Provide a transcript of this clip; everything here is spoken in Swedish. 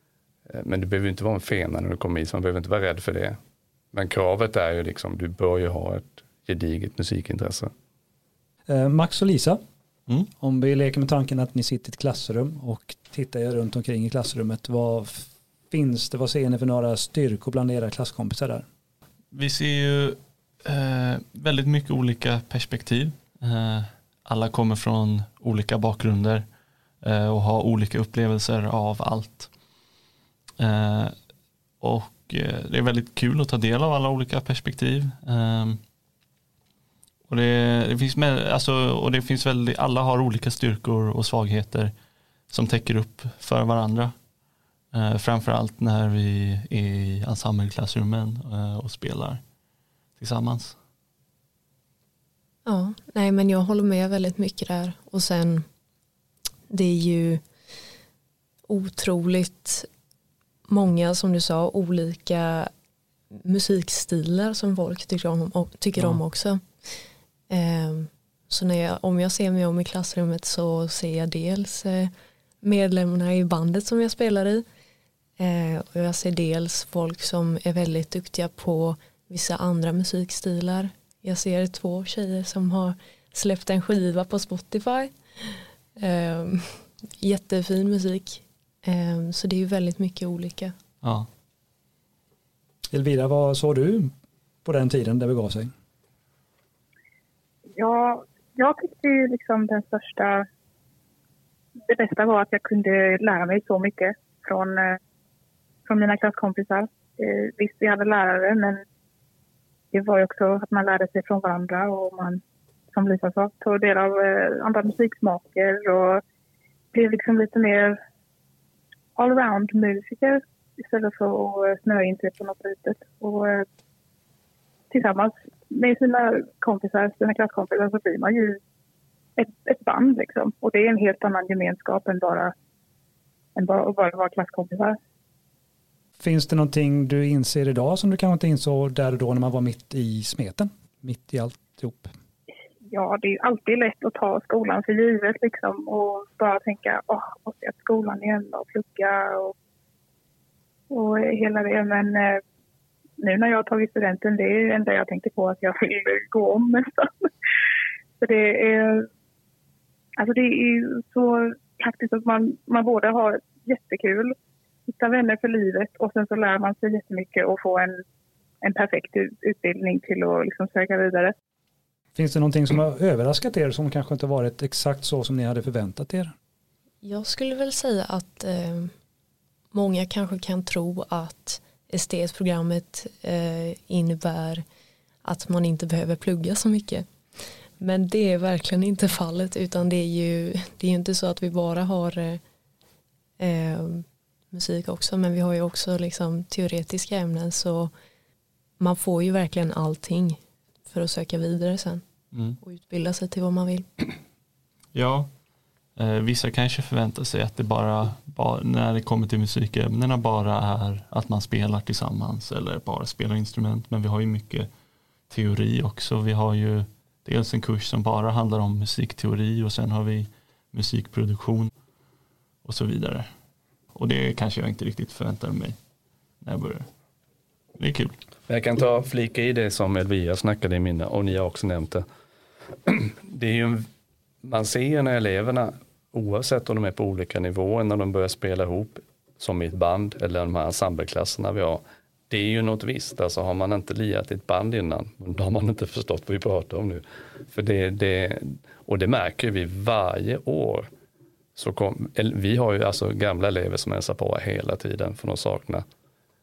men du behöver inte vara en fena när du kommer hit, så man behöver inte vara rädd för det. Men kravet är ju liksom, du bör ju ha ett gediget musikintresse. Eh, Max och Lisa, mm. om vi leker med tanken att ni sitter i ett klassrum och tittar runt omkring i klassrummet, vad finns det, vad ser ni för några styrkor bland era klasskompisar där? Vi ser ju eh, väldigt mycket olika perspektiv. Eh, alla kommer från olika bakgrunder eh, och har olika upplevelser av allt. Eh, och eh, det är väldigt kul att ta del av alla olika perspektiv. Och det, det, finns med, alltså, och det finns väldigt, alla har olika styrkor och svagheter som täcker upp för varandra. Eh, framförallt när vi är i ensembleklassrummen eh, och spelar tillsammans. Ja, nej men jag håller med väldigt mycket där och sen det är ju otroligt många som du sa olika musikstilar som folk tycker om, tycker ja. om också. Ehm, så när jag, om jag ser mig om i klassrummet så ser jag dels eh, medlemmarna i bandet som jag spelar i eh, och jag ser dels folk som är väldigt duktiga på vissa andra musikstilar. Jag ser två tjejer som har släppt en skiva på Spotify. Ehm, jättefin musik. Ehm, så det är ju väldigt mycket olika. Ja. Elvira, vad såg du på den tiden det begav sig? Ja, jag tyckte ju liksom den största... Det bästa var att jag kunde lära mig så mycket från, eh, från mina klasskompisar. Eh, visst, vi hade lärare, men det var ju också att man lärde sig från varandra och man, som Lisa sa, tog del av eh, andra musiksmaker och blev liksom lite mer allround musiker istället för att snöa in sig på något litet. Och tillsammans med sina kompisar, sina klasskompisar så blir man ju ett, ett band liksom. Och det är en helt annan gemenskap än bara, än bara att bara vara klasskompisar. Finns det någonting du inser idag som du kanske inte insåg där och då när man var mitt i smeten? Mitt i alltihop? Ja, det är alltid lätt att ta skolan för givet liksom och bara tänka, åh, måste jag till skolan igen och plugga och, och hela det. Men eh, nu när jag har tagit studenten, det är det enda jag tänkte på att jag vill gå om nästan. Så det är, alltså det är så praktiskt att man, man både har jättekul hitta vänner för livet och sen så lär man sig jättemycket och få en, en perfekt utbildning till att liksom söka vidare. Finns det någonting som har överraskat er som kanske inte varit exakt så som ni hade förväntat er? Jag skulle väl säga att eh, många kanske kan tro att STS-programmet eh, innebär att man inte behöver plugga så mycket. Men det är verkligen inte fallet utan det är ju det är inte så att vi bara har eh, eh musik också men vi har ju också liksom teoretiska ämnen så man får ju verkligen allting för att söka vidare sen mm. och utbilda sig till vad man vill. Ja, Eh, vissa kanske förväntar sig att det bara bara, när det kommer till musikämnena bara är att man spelar tillsammans eller bara spelar instrument. Men vi har ju mycket teori också. Vi har ju dels en kurs som bara handlar om musikteori och sen har vi musikproduktion och så vidare. Och det kanske jag inte riktigt förväntade mig när jag började. Det är kul. Jag kan ta flika i det som Elvira snackade i mina och ni har också nämnt det. det är ju, man ser när eleverna, oavsett om de är på olika nivåer, när de börjar spela ihop som i ett band eller de här ensembleklasserna vi har. Det är ju något visst, alltså har man inte liat i ett band innan, då har man inte förstått vad vi pratar om nu. För det, det, och det märker vi varje år. Så kom, vi har ju alltså gamla elever som hälsar på hela tiden för de saknar